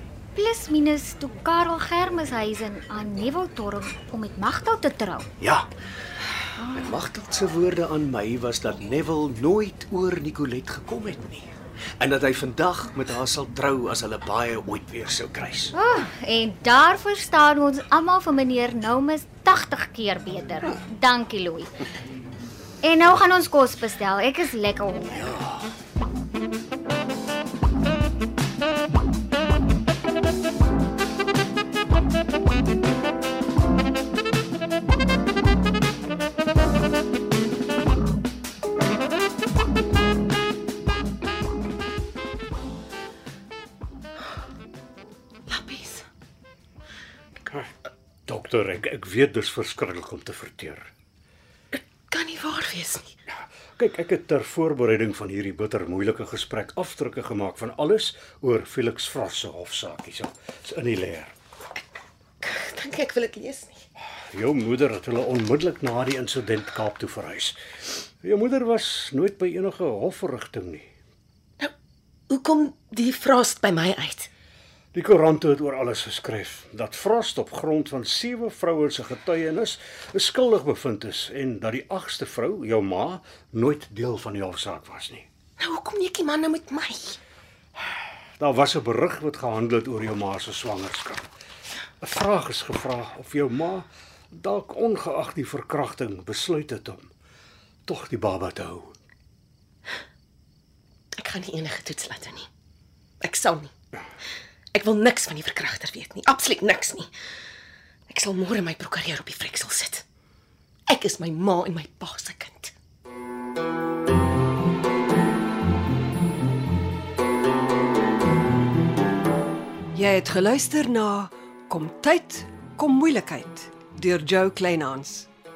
Plus minus toe Karel Germeshuisen aan Neville Torp om met Magda te trou. Ja. En Magdalt se woorde aan my was dat Neville nooit oor Nicolette gekom het nie en dat hy vandag met haar sal trou as hulle baie ooit weer sou kruis. Oh, en daar verstaan ons almal van meneer Noumus 80 keer beter. Dankie Louis. En nou gaan ons kos bestel. Ek is lekker honger. Lappies. Dokter, ek ek weet dis verskriklik om te verteer. Ja, Kan nie waar wees nie. Kyk, ek het ter voorbereiding van hierdie bitter moeilike gesprek aftrekke gemaak van alles oor Felix Frost se hofsaak hierso. Dis in die leer. Dink ek wil dit lees nie. Jou moeder het hulle onmiddellik na die insident Kaap toe verhuis. Jou moeder was nooit by enige hofverrigting nie. Hoe kom die frost by my uit? Die koerante het oor alles geskryf dat Frost op grond van sewe vroue se getuienis skuldig bevind is en dat die agste vrou, jou ma, nooit deel van die hofsaak was nie. Nou hoekom netjie man nou met my? Daar was 'n berig wat gehandel het oor jou ma se swangerskap. 'n Vraag is gevra of jou ma dalk ongeag die verkrachting besluit het om tog die baba te hou. Ek gaan nie enige toets laat doen nie. Ek sal nie. Ek wil niks van die verkragter weet nie. Absoluut niks nie. Ek sal môre my prokureur op die vreksel sit. Ek is my ma en my pa se kind. Jy het geluister na Kom tyd, kom moeilikheid deur Jo Kleinhans.